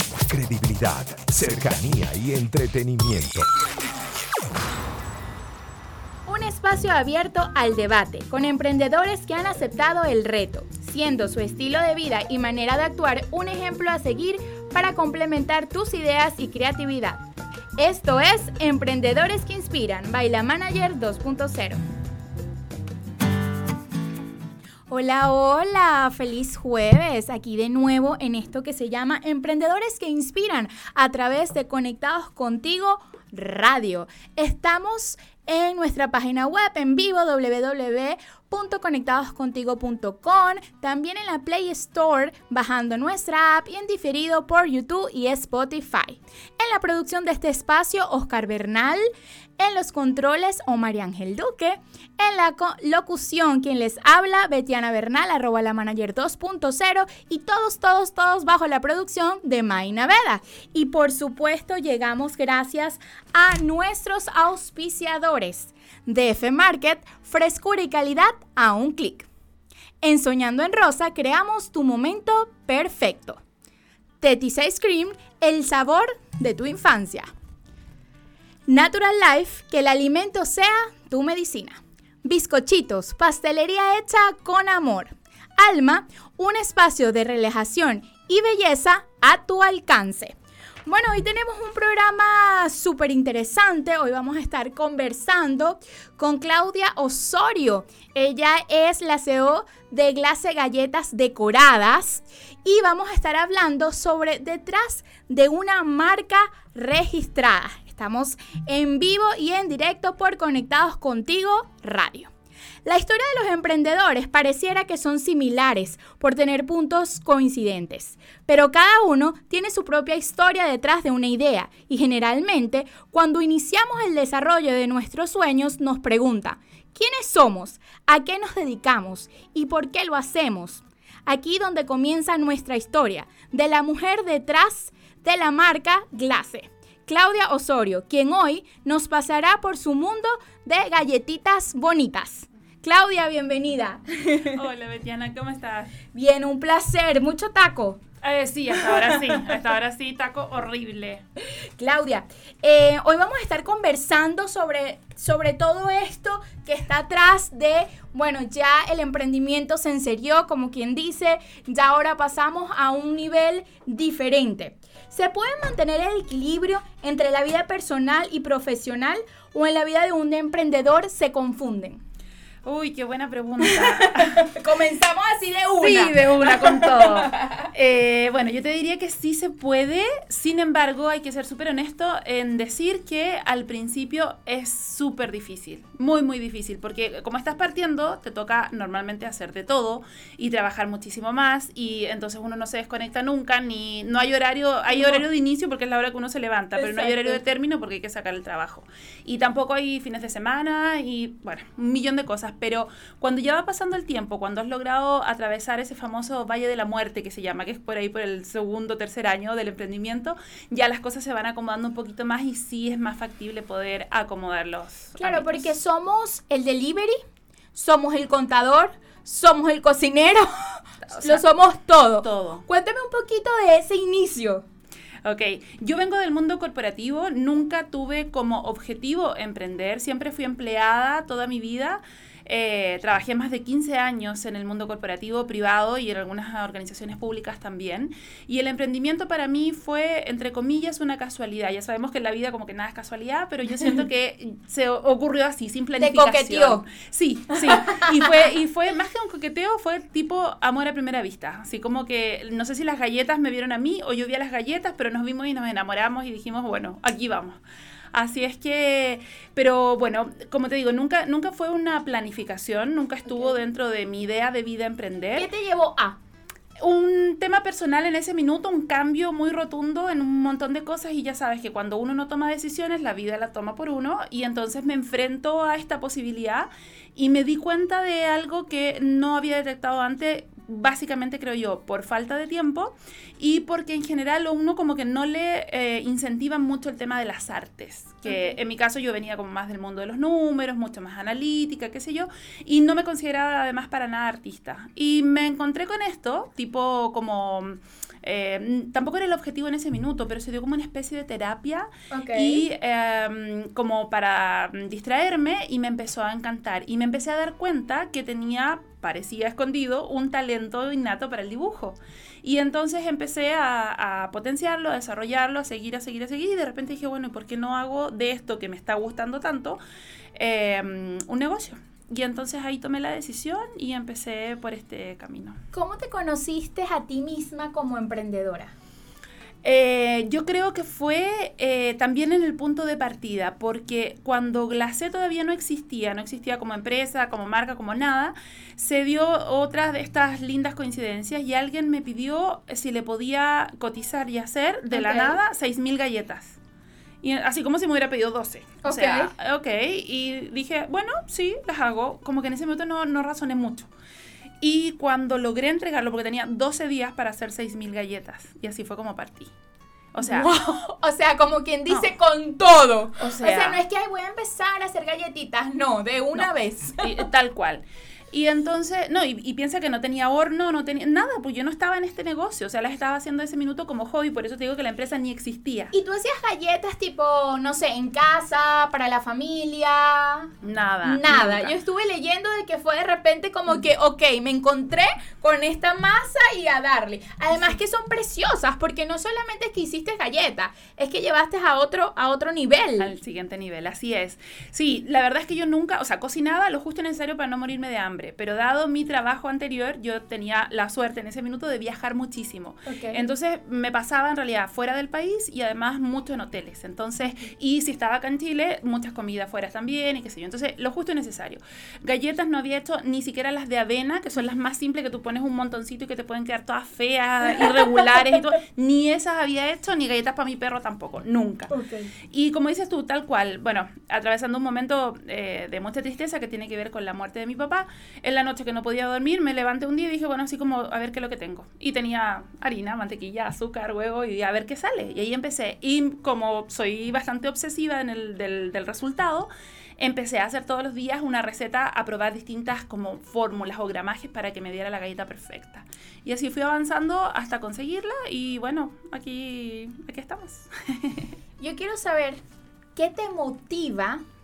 Credibilidad, cercanía y entretenimiento. Un espacio abierto al debate con emprendedores que han aceptado el reto, siendo su estilo de vida y manera de actuar un ejemplo a seguir para complementar tus ideas y creatividad. Esto es Emprendedores que Inspiran, Baila Manager 2.0. Hola, hola, feliz jueves. Aquí de nuevo en esto que se llama Emprendedores que Inspiran a través de Conectados Contigo Radio. Estamos en nuestra página web en vivo www.conectadoscontigo.com, también en la Play Store bajando nuestra app y en diferido por YouTube y Spotify. En la producción de este espacio, Oscar Bernal, en los controles, Omar Ángel Duque. En la locución, quien les habla, Betiana Bernal, arroba la manager 2.0. Y todos, todos, todos bajo la producción de Maina Veda. Y por supuesto, llegamos gracias a nuestros auspiciadores. DF Market, frescura y calidad a un clic. En Soñando en Rosa, creamos tu momento perfecto. Tetis Ice Cream, el sabor de tu infancia. Natural Life, que el alimento sea tu medicina. Bizcochitos, pastelería hecha con amor. Alma, un espacio de relajación y belleza a tu alcance. Bueno, hoy tenemos un programa súper interesante. Hoy vamos a estar conversando con Claudia Osorio. Ella es la CEO de Glace Galletas Decoradas y vamos a estar hablando sobre detrás de una marca registrada. Estamos en vivo y en directo por Conectados Contigo Radio. La historia de los emprendedores pareciera que son similares por tener puntos coincidentes, pero cada uno tiene su propia historia detrás de una idea y generalmente cuando iniciamos el desarrollo de nuestros sueños nos pregunta, ¿quiénes somos? ¿A qué nos dedicamos? ¿Y por qué lo hacemos? Aquí donde comienza nuestra historia de la mujer detrás de la marca Glace. Claudia Osorio, quien hoy nos pasará por su mundo de galletitas bonitas. Claudia, bienvenida. Hola, Betiana, ¿cómo estás? Bien, un placer. ¿Mucho taco? Eh, sí, hasta ahora sí, hasta ahora sí, taco horrible. Claudia, eh, hoy vamos a estar conversando sobre, sobre todo esto que está atrás de, bueno, ya el emprendimiento se enserió, como quien dice, ya ahora pasamos a un nivel diferente. ¿Se puede mantener el equilibrio entre la vida personal y profesional o en la vida de un emprendedor se confunden? Uy, qué buena pregunta. Comenzamos así de una. Sí, de una con todo. Eh, bueno, yo te diría que sí se puede, sin embargo hay que ser súper honesto en decir que al principio es súper difícil, muy, muy difícil, porque como estás partiendo, te toca normalmente hacer de todo y trabajar muchísimo más y entonces uno no se desconecta nunca, ni no hay horario, hay horario de inicio porque es la hora que uno se levanta, pero no hay horario de término porque hay que sacar el trabajo. Y tampoco hay fines de semana y, bueno, un millón de cosas pero cuando ya va pasando el tiempo, cuando has logrado atravesar ese famoso valle de la muerte que se llama, que es por ahí por el segundo, tercer año del emprendimiento, ya las cosas se van acomodando un poquito más y sí es más factible poder acomodarlos. Claro, porque somos el delivery, somos el contador, somos el cocinero, lo somos todo. Todo. Cuéntame un poquito de ese inicio. Ok, yo vengo del mundo corporativo, nunca tuve como objetivo emprender, siempre fui empleada toda mi vida. Eh, trabajé más de 15 años en el mundo corporativo, privado y en algunas organizaciones públicas también. Y el emprendimiento para mí fue, entre comillas, una casualidad. Ya sabemos que en la vida como que nada es casualidad, pero yo siento que se ocurrió así, sin planificación. Te coqueteó. Sí, sí. Y fue, y fue, más que un coqueteo, fue tipo amor a primera vista. Así como que, no sé si las galletas me vieron a mí o yo vi a las galletas, pero nos vimos y nos enamoramos y dijimos, bueno, aquí vamos. Así es que, pero bueno, como te digo, nunca, nunca fue una planificación, nunca estuvo dentro de mi idea de vida emprender. ¿Qué te llevó a? un tema personal en ese minuto, un cambio muy rotundo en un montón de cosas y ya sabes que cuando uno no toma decisiones, la vida la toma por uno y entonces me enfrento a esta posibilidad y me di cuenta de algo que no había detectado antes básicamente creo yo, por falta de tiempo y porque en general uno como que no le eh, incentivan mucho el tema de las artes, que en mi caso yo venía como más del mundo de los números, mucho más analítica, qué sé yo, y no me consideraba además para nada artista. Y me encontré con esto, tipo como eh, tampoco era el objetivo en ese minuto, pero se dio como una especie de terapia y em, como para distraerme y me empezó a encantar. Y me empecé a dar cuenta que tenía, parecía escondido, un talento innato para el dibujo. Y entonces empecé a, potenciarlo, a desarrollarlo, a seguir, a seguir, a seguir. Y de repente dije, bueno, ¿y por qué no hago de esto que me está gustando tanto em, un negocio? Y entonces ahí tomé la decisión y empecé por este camino. ¿Cómo te conociste a ti misma como emprendedora? Eh, yo creo que fue eh, también en el punto de partida, porque cuando Glacé todavía no existía, no existía como empresa, como marca, como nada, se dio otra de estas lindas coincidencias y alguien me pidió si le podía cotizar y hacer de la nada 6.000 galletas. Y así como si me hubiera pedido 12. O sea, ok. Y dije, bueno, sí, las hago. Como que en ese momento no, no razoné mucho. Y cuando logré entregarlo, porque tenía 12 días para hacer 6.000 galletas. Y así fue como partí. O sea, o sea, como quien dice con todo. O sea, no es que voy a empezar a hacer galletitas, no, de una vez. tal cual. Y entonces, no, y, piensa que no tenía horno, no tenía nada, pues yo no estaba en este negocio, o sea, las estaba haciendo ese minuto como hobby, por eso te digo que la empresa ni existía. ¿Y tú hacías galletas tipo, no sé, en casa, para la familia? Nada. Nada. Yo estuve leyendo de que fue de repente como que, ok, me encontré con esta masa y a darle. Además que son preciosas, porque no solamente es que hiciste galletas, es que llevaste a otro, a otro nivel. Al siguiente nivel, así es. Sí, la verdad es que yo nunca, o sea, cocinaba lo justo necesario para no morirme de hambre pero dado mi trabajo anterior, yo tenía la suerte en ese minuto de viajar muchísimo. Entonces me pasaba en realidad fuera del país y además mucho en hoteles. Entonces, y si estaba acá en Chile, muchas comidas fuera también y qué sé yo. Entonces, lo justo y necesario. Galletas no había hecho ni siquiera las de avena, que son las más simples que tú pones un montoncito y que te pueden quedar todas feas, irregulares y todo. Ni esas había hecho, ni galletas para mi perro tampoco, nunca. Y como dices tú, tal cual, bueno, atravesando un momento eh, de mucha tristeza que tiene que ver con la muerte de mi papá, en la noche que no podía dormir, me levanté un día y dije, bueno, así como a ver qué es lo que tengo. Y tenía harina, mantequilla, azúcar, huevo y a ver qué sale. Y ahí empecé. Y como soy bastante obsesiva en el, del, del resultado, empecé a hacer todos los días una receta, a probar distintas como fórmulas o gramajes para que me diera la galleta perfecta. Y así fui avanzando hasta conseguirla y bueno, aquí, aquí estamos. Yo quiero saber qué te motiva